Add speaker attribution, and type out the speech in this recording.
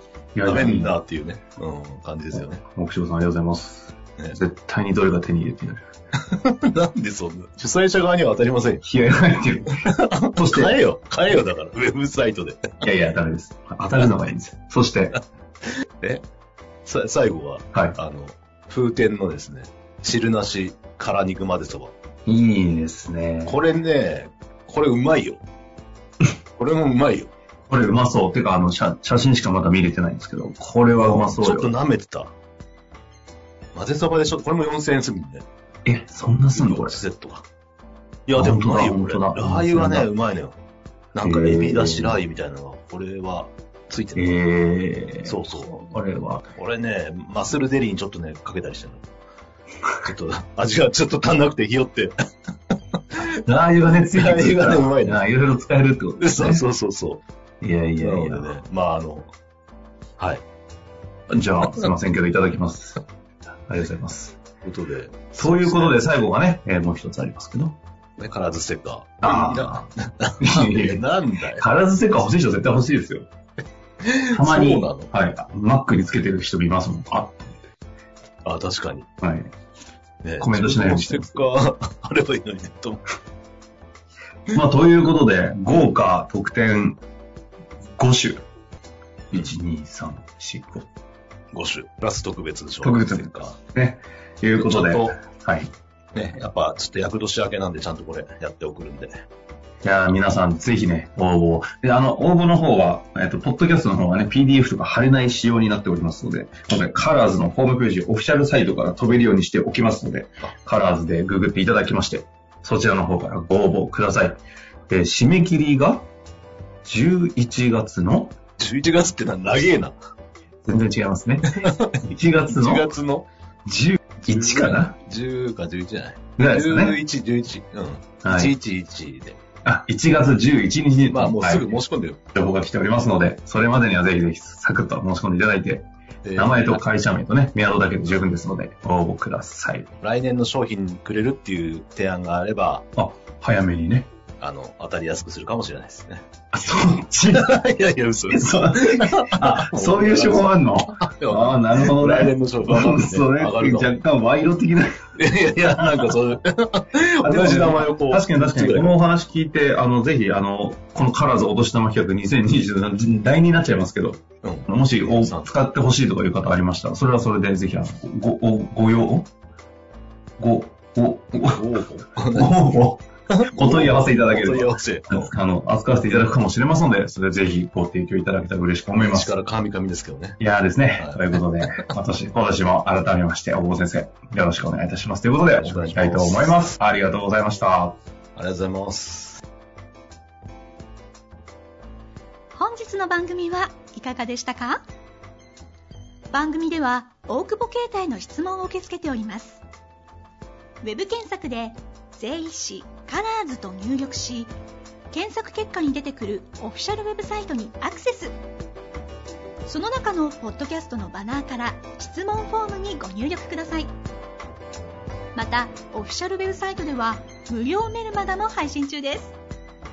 Speaker 1: い
Speaker 2: 食べん
Speaker 1: だ。
Speaker 2: だっていうね、うん、感じですよね。
Speaker 1: 奥島さんありがとうございます。
Speaker 2: ね
Speaker 1: 絶対にどれか手に入れてやる。
Speaker 2: なんでそんな。主催者側には当たりませんよ。
Speaker 1: 気合が入ってる。 そして、
Speaker 2: 買えよ。買えよだから、ウェブサイトで。
Speaker 1: いやいや、ダメです。当たるのがいいんですよ。そして、
Speaker 2: さ最後は、
Speaker 1: はい。
Speaker 2: あの、風天のですね、汁なし辛肉まぜそば。
Speaker 1: いいですね。
Speaker 2: これね、これうま いよ。これもうまいよ。
Speaker 1: これうまそう。てか、あの、写写真しかまだ見れてないんですけど、これはうまそう
Speaker 2: ちょっ
Speaker 1: よ。
Speaker 2: と舐めてた。混ぜそばでしょこれも4000円するんだよ。
Speaker 1: え、そんなすんのこ
Speaker 2: 4
Speaker 1: れ。
Speaker 2: セットが。いや、でもうまいよ、こ
Speaker 1: 本
Speaker 2: れ。
Speaker 1: 当だ
Speaker 2: ラ
Speaker 1: 本当だ
Speaker 2: ー油はね、
Speaker 1: 本当だ
Speaker 2: うまいのよ。なんか、
Speaker 1: へー
Speaker 2: エビだしラー油みたいなのが、これは、ついてる。
Speaker 1: えー、
Speaker 2: そうそう
Speaker 1: これは、
Speaker 2: 俺ね、マッスルデリーにちょっとね、かけたりしてるの。ちょっと、味がちょっと足んなくて、ひよ って。
Speaker 1: ラー油がね、ついてくるから。
Speaker 2: ラー油がねうまいね
Speaker 1: あいろいろ使えるってことです
Speaker 2: そ
Speaker 1: ね
Speaker 2: う。そうそうそ。
Speaker 1: いやいうやい
Speaker 2: なので
Speaker 1: や。
Speaker 2: ね、まああの、はい。
Speaker 1: じゃあ、すいませんけど、いただきます。ありがとうございます。
Speaker 2: ということで、
Speaker 1: そういうことで、最後がね、えーもう一つありますけど。
Speaker 2: ね、カラーズステッカー。いら
Speaker 1: ああ。いやいや、
Speaker 2: なんだよ。
Speaker 1: カラーズステッカー欲しい人絶対欲しいですよ。たまに、
Speaker 2: そうなの
Speaker 1: はい。マックにつけてる人いますもん。あ
Speaker 2: あ、確かに。
Speaker 1: はい。
Speaker 2: ね
Speaker 1: コメントしないように
Speaker 2: ステッカー あればいいのにね、と思う
Speaker 1: まあ、ということで、豪華特典5種。1、2、3、4、5。
Speaker 2: 5種。プラス特別でしょ。
Speaker 1: 特別
Speaker 2: ステッカー。
Speaker 1: ね。ということで、
Speaker 2: ちょ
Speaker 1: は
Speaker 2: っ
Speaker 1: い。
Speaker 2: と、ね、やっぱ、ちょっと役年明けなんで、ちゃんとこれやって送るんで。
Speaker 1: いやー皆さん、ぜひね、応募を。で、あの、応募の方は、えっ、と、ポッドキャストの方はね、PDF とか貼れない仕様になっておりますので、今回、カラーズのホームページ、オフィシャルサイトから飛べるようにしておきますので
Speaker 2: あ、
Speaker 1: カラーズでググっていただきまして、そちらの方からご応募ください。で、締め切りが、11月の、
Speaker 2: 11月ってな、長えな。
Speaker 1: 全然違い ますね。1月
Speaker 2: 1
Speaker 1: の
Speaker 2: 月の
Speaker 1: 11かな
Speaker 2: ?10 か11じゃない。
Speaker 1: ぐらいですかね。
Speaker 2: 11、11。うん。
Speaker 1: はい。
Speaker 2: 111で。
Speaker 1: あ、1月11日に、
Speaker 2: まあ、もうすぐ
Speaker 1: はい
Speaker 2: 申し込んでよ。
Speaker 1: 情報が来ておりますので、それまでにはぜひぜひ、サクッと申し込んでいただいて、
Speaker 2: えー
Speaker 1: 名前と会社名とね、メアドだけで十分ですので、ご応募ください。
Speaker 2: 来年の商品くれるっていう提案があれば、
Speaker 1: あ、早めに ね。
Speaker 2: あの、当たりやすくするかもしれないです ね。
Speaker 1: あ、そっちだ。
Speaker 2: いやいや、嘘
Speaker 1: そうあ、そういう手法あんのああ、なるほど
Speaker 2: 来
Speaker 1: ね
Speaker 2: 年。の商品
Speaker 1: そうそうね。
Speaker 2: 上がるの
Speaker 1: 若干賄賂的な。
Speaker 2: いやいや、なんかそういう、同じ名前をこう。
Speaker 1: 確かに確かに。
Speaker 2: 違
Speaker 1: こ
Speaker 2: う
Speaker 1: のお話聞いて、あの、ぜひ、あの、このカラーズお年玉企画2020来年になっちゃいますけど、
Speaker 2: うん。
Speaker 1: もしお使ってほしいとかいう方ありましたら、それはそれでぜひ、あのご、ご、ご用ご、ご、ご、ご、お問い合わせいただければ
Speaker 2: お問い合わせ。
Speaker 1: あの、扱わせていただくかもしれませんので、それぜひご提供いただけたら嬉しく思いま
Speaker 2: 昔
Speaker 1: す。
Speaker 2: から神々ですけどね。
Speaker 1: いやーですね
Speaker 2: は。い
Speaker 1: ということで、私、今年も改めまして、大久保先生、よろしくお願いいたします。ということで、お送りしたいと思います。ありがとうございました。
Speaker 2: ありがとうございます。
Speaker 3: 本日の番組はいかがでしたか番組では大久保携帯の質問を受け付けておりますウェブ検索で「税理士カラーズと入力し検索結果に出てくるオフィシャルウェブサイトにアクセスその中のポッドキャストのバナーから質問フォームにご入力くださいまたオフィシャルウェブサイトでは無料メルマガも配信中です